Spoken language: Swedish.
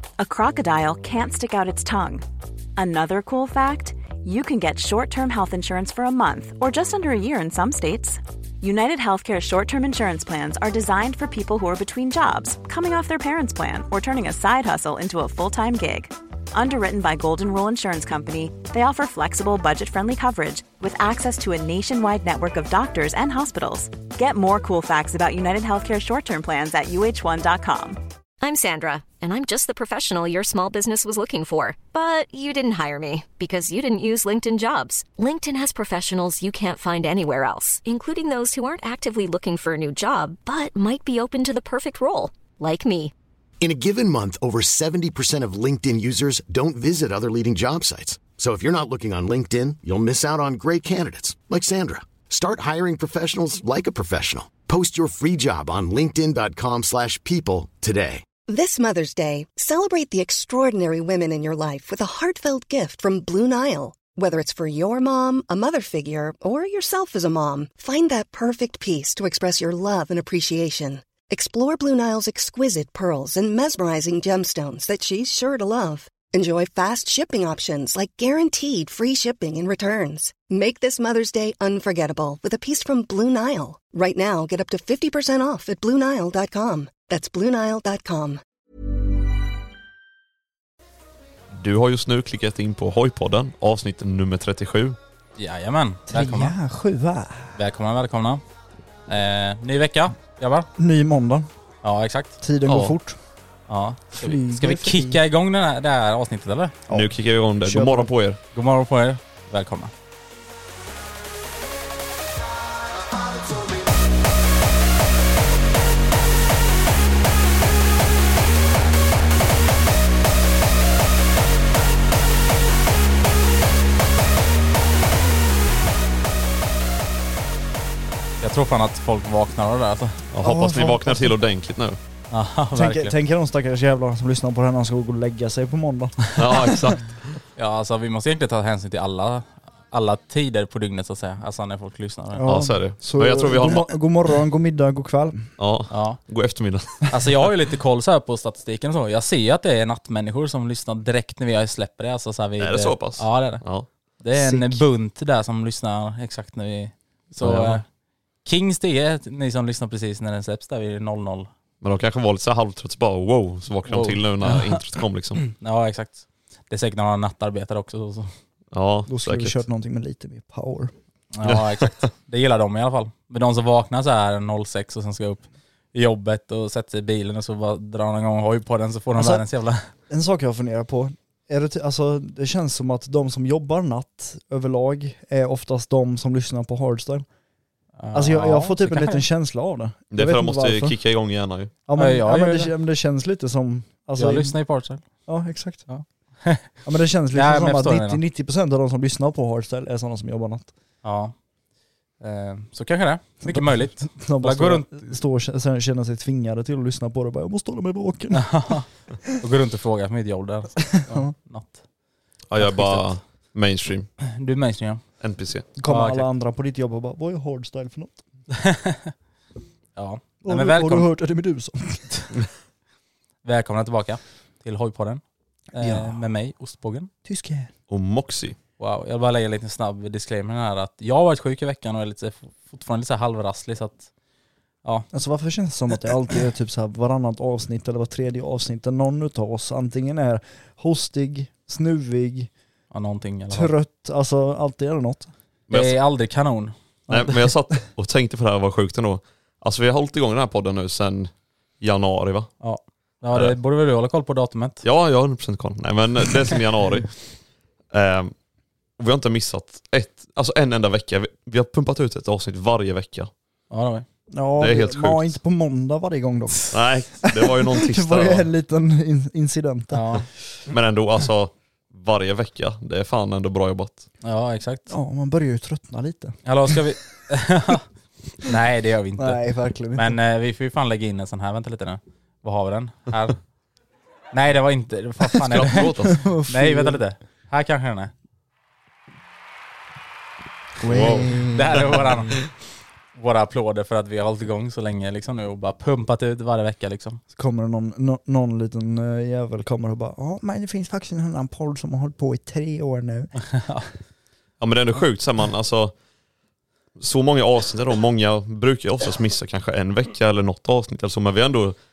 a crocodile can't stick out its tongue. Another cool fact you can get short term health insurance for a month or just under a year in some states. United Healthcare short term insurance plans are designed for people who are between jobs, coming off their parents' plan, or turning a side hustle into a full time gig. Underwritten by Golden Rule Insurance Company, they offer flexible, budget friendly coverage with access to a nationwide network of doctors and hospitals. Get more cool facts about United Healthcare short term plans at uh1.com. I'm Sandra, and I'm just the professional your small business was looking for. But you didn't hire me because you didn't use LinkedIn jobs. LinkedIn has professionals you can't find anywhere else, including those who aren't actively looking for a new job but might be open to the perfect role, like me. In a given month, over 70% of LinkedIn users don't visit other leading job sites. So if you're not looking on LinkedIn, you'll miss out on great candidates like Sandra. Start hiring professionals like a professional. Post your free job on linkedin.com/people slash people today. This Mother's Day, celebrate the extraordinary women in your life with a heartfelt gift from Blue Nile. Whether it's for your mom, a mother figure, or yourself as a mom, find that perfect piece to express your love and appreciation. Explore Blue Nile's exquisite pearls and mesmerizing gemstones that she's sure to love. Enjoy fast shipping options like guaranteed free shipping and returns. Make this Mother's Day unforgettable with a piece from Blue Nile. Right now, get up to 50% off at BlueNile.com. That's BlueNile.com. Du har just nu klickat in på Hojpodden, avsnitt nummer 37. Jajamän, välkomna. Trea, sjua. Välkomna, välkomna. Eh, ny vecka, grabbar. Ny måndag. Ja, exakt. Tiden Ja. går fort. Ja. Ska vi, ska Flyger vi förbi. kicka igång den här, det här avsnittet eller? Ja. Nu kickar vi igång det. Kör God morgon på er. God morgon på er. Välkomna. Jag tror fan att folk vaknar av det där alltså. Jag hoppas vi fan. vaknar till ordentligt nu. Ja, Tänk, verkligen. tänk er de stackars jävlarna som lyssnar på det här när de ska gå och lägga sig på måndag. Ja, exakt. Ja, alltså vi måste egentligen ta hänsyn till alla, alla tider på dygnet så att säga. Alltså när folk lyssnar. Ja. Ja, så är det. Men jag tror vi har- god, mo- god morgon, god middag, god kväll. Ja. God eftermiddag. Alltså jag har ju lite koll så här på statistiken och så. Jag ser ju att det är nattmänniskor som lyssnar direkt när vi släpper det. Alltså så här vid, Är det så pass? Ja det är det. Ja. Det är en Sick. bunt där som lyssnar exakt när vi... Så Ja. eh, Kings det är ni som lyssnar precis när den släpps där vid 00. Men de kanske var lite så här halvtrötta bara wow, så vaknade Wow. de till nu när introt kom Mm. liksom. Ja exakt. Det är säkert några nattarbetare också. Så, så. Ja, Då skulle vi säkert. kört någonting med lite mer power. Ja exakt. Det gillar de i alla fall. Men de som vaknar så här 06 och sen ska upp i jobbet och sätter sig i bilen och så bara drar de igång hoj på den så får de Alltså- världens jävla... En sak jag funderar på, är det, ty- alltså, det känns som att de som jobbar natt överlag är oftast de som lyssnar på hardstyle. Alltså jag, jag får typ så en kanske liten känsla av det. Det är för Jag vet de inte måste varför. kicka igång gärna ju. Ja men, Ja, jag ja, gör men, det, det. ja, men det känns lite som... Alltså, jag lyssnar ju på Artsel. Ja exakt. Ja. Ja. men det känns Nej, liksom men jag som att förstår det 90%, 90 av de som lyssnar på hardstyle är sådana som jobbar natt. Ja. Eh, Så kanske det. Mycket möjligt. De bara Bara går står, står och k- sen känner sig tvingade till att lyssna på det bara, jag måste hålla mig vaken. Och går runt och frågar på mitt jobb där. Ja, natt. Ja, jag är bara mainstream. Du är mainstream NPC. Kommer Ja, alla exakt. andra på ditt jobb och bara, vad är hardstyle för något? ja. Har, Nej, men du, har du välkommen, hört Eddie Meduza? välkomna tillbaka till Hojpodden. Eh, Ja. Med mig, Ostbågen. Tyske. Och Moxie. Wow, jag vill bara lägger en liten snabb disclaimer här att jag har varit sjuk i veckan och är lite, fortfarande lite så här halvrasslig så att Alltså varför känns det som att det alltid är typ så här varannat avsnitt eller var tredje avsnitt där någon utav oss antingen är hostig, snuvig, ja, någonting eller vad. trött, alltså alltid är det något. Men Eh, Det jag, är aldrig kanon. nej, men jag satt och tänkte på det här, vad sjukt ändå. Alltså vi har hållit igång den här podden nu sedan januari va? Ja det Nej. borde väl du hålla koll på datumet. Ja, jag har 100% koll. Nej men det är sedan januari. Ehm, och vi har inte missat ett, alltså en enda vecka. Vi, vi har pumpat ut ett avsnitt varje vecka. Ja det har vi. Ja, Det är helt Ja, sjukt. inte på måndag varje gång dock. Nej, det var ju någon Det var tisdag. ju va? en liten in- incident där. Ja, Men ändå alltså, varje vecka. Det är fan ändå bra jobbat. ja exakt. Ja, man börjar ju tröttna lite. Hallå ska vi... Nej det gör vi inte. Nej, verkligen inte. Men eh, vi får ju fan lägga in en sån här, vänta lite nu. Vad har vi den? Här? Nej det var inte, vad fan är det? Skrattlåt alltså. Nej vänta lite. Här kanske den är. Wow. Det här är våran våra applåder för att vi har hållit igång så länge liksom nu och bara pumpat ut varje vecka liksom. Så kommer det någon, nå- någon liten eh, jävel kommer och bara ja men det finns faktiskt en annan podd som har hållit på i tre år nu. Ja men det är ändå sjukt så här, man alltså så många avsnitt då, många brukar ju oftast missa kanske en vecka eller något avsnitt eller så men vi har ändå